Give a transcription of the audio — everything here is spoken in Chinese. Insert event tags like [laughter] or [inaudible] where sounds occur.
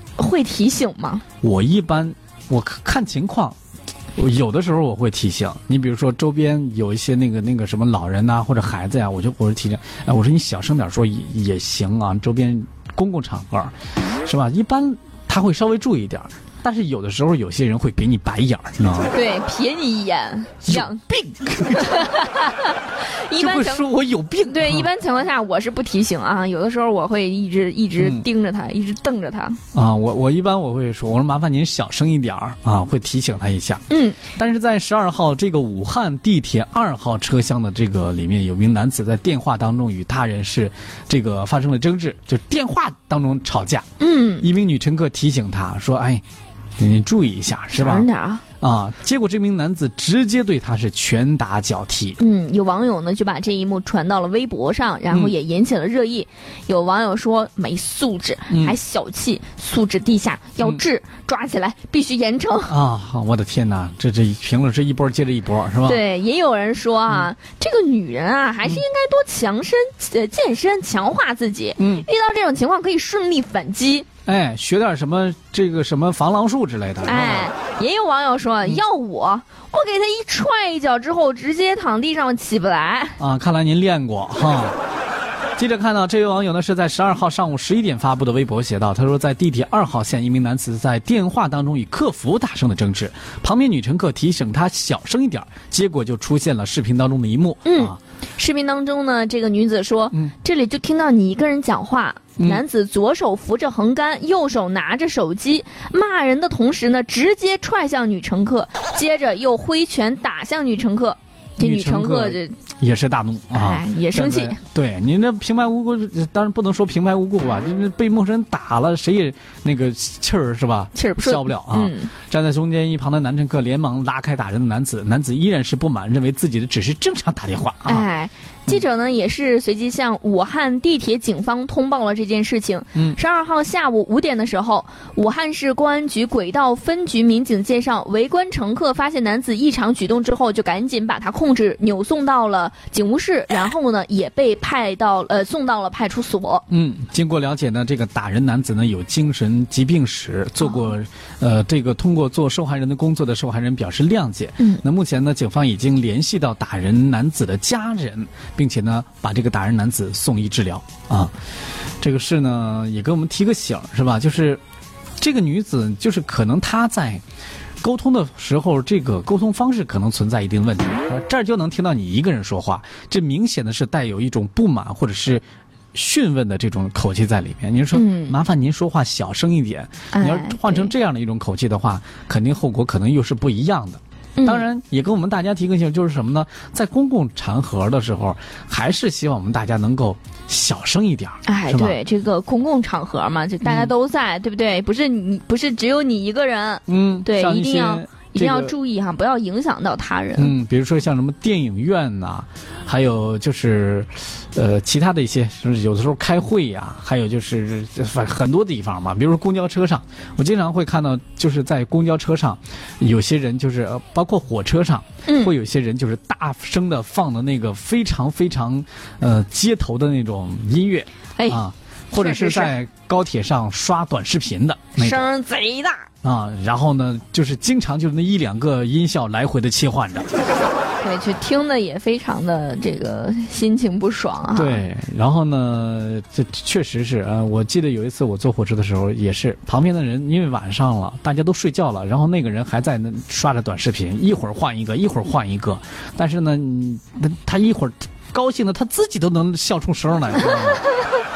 会提醒吗？我一般我看看情况。我有的时候我会提醒你，比如说周边有一些那个那个什么老人呐、或者孩子呀、我就我就提醒，哎，我说你小声点说也也行啊，周边公共场合，是吧？一般他会稍微注意点儿，但是有的时候有些人会给你白眼儿，你知道吗？对，瞥你一眼，有两病，一就般会情说我有病。对嗯一般情况下我是不提醒啊，有的时候我会一直一直嗯盯着他，一直瞪着他。啊，我我一般我会说，我说麻烦您小声一点儿啊，会提醒他一下。嗯，但是在十二号这个武汉地铁二号车厢的这个里面，有名男子在电话当中与他人是这个发生了争执，就电话当中吵架。嗯，一名女乘客提醒他说：“哎，你注意一下，是小吧声？”点啊。啊，结果这名男子直接对他是拳打脚踢。嗯，有网友呢就把这一幕传到了微博上，然后嗯也引起了热议。有网友说没素质，嗯还小气，素质低下，要治，抓起来必须严惩。啊，我的天哪！这这评论是一波接着一波，是吧？ [laughs] 对，也有人说啊，嗯这个女人啊，还是应该多强身、呃健身，强化自己。嗯遇到这种情况可以顺利反击。哎，学点什么这个什么防狼术之类的。是吧哎，也有网友说，要我，我给他一踹一脚之后，直接躺地上起不来。啊，看来您练过哈。接着看到这位网友呢是在十二号上午十一点发布的微博写道：“他说在地铁二号线，一名男子在电话当中与客服大声的争执，旁边女乘客提醒他小声一点儿，结果就出现了视频当中的一幕。嗯啊，视频当中呢，这个女子说：“嗯这里就听到你一个人讲话。嗯男子左手扶着横杆，右手拿着手机，骂人的同时呢，直接踹向女乘客，接着又挥拳打向女乘客。这女女乘乘客客这，也是大怒啊哎，，也生气站。在。对，您这平白无故，当然不能说平白无故吧，就是被陌生人打了，谁也那个气儿是吧？气儿不顺消不了啊。嗯，站在中间一旁的男乘客连忙拉开打人的男子，男子依然是不满，认为自己的只是正常打电话啊。哎，记者呢也是随即向武汉地铁警方通报了这件事情。嗯十二号下午五点的时候，武汉市公安局轨道分局民警介绍，围观乘客发现男子异常举动之后，就赶紧把他控制扭送到了警务室，然后呢也被派到呃送到了派出所。嗯，经过了解呢，这个打人男子呢有精神疾病史，做过，哦呃，这个通过做受害人的工作的受害人表示谅解。嗯那目前呢，警方已经联系到打人男子的家人，并且呢，把这个打人男子送医治疗啊。这个事呢，也给我们提个醒儿，是吧？就是这个女子，就是可能她在沟通的时候，这个沟通方式可能存在一定问题，呃这儿就能听到你一个人说话，这明显的是带有一种不满或者是。询问的这种口气在里面，您说、嗯麻烦您说话小声一点。你要哎换成对这样的一种口气的话，肯定后果可能又是不一样的。嗯当然，也跟我们大家提个醒，就是什么呢？在公共场合的时候，还是希望我们大家能够小声一点儿，哎，是吧？对这个公共场合嘛，就大家嗯都在，对不对？不是你，不是只有你一个人，嗯，对像一定些要一定要这个注意哈，不要影响到他人。嗯，比如说像什么电影院呐、还有就是，呃，其他的一些，就是有的时候开会呀、还有就是反很多地方嘛，比如说公交车上，我经常会看到，就是在公交车上，有些人就是呃包括火车上，嗯会有些人就是大声的放的那个非常非常，呃，街头的那种音乐哎，啊，或者是是是是在高铁上刷短视频的那声种儿贼大，啊，然后呢，就是经常就是那一两个音效来回的切换着。对，去听的也非常的这个心情不爽啊。，对，然后呢，这确实是啊、呃我记得有一次我坐火车的时候，也是旁边的人，因为晚上了，大家都睡觉了，然后那个人还在那刷着短视频，一会儿换一个，一会儿换一个，但是呢，你他他一会儿高兴的他自己都能笑出声来。你知道吗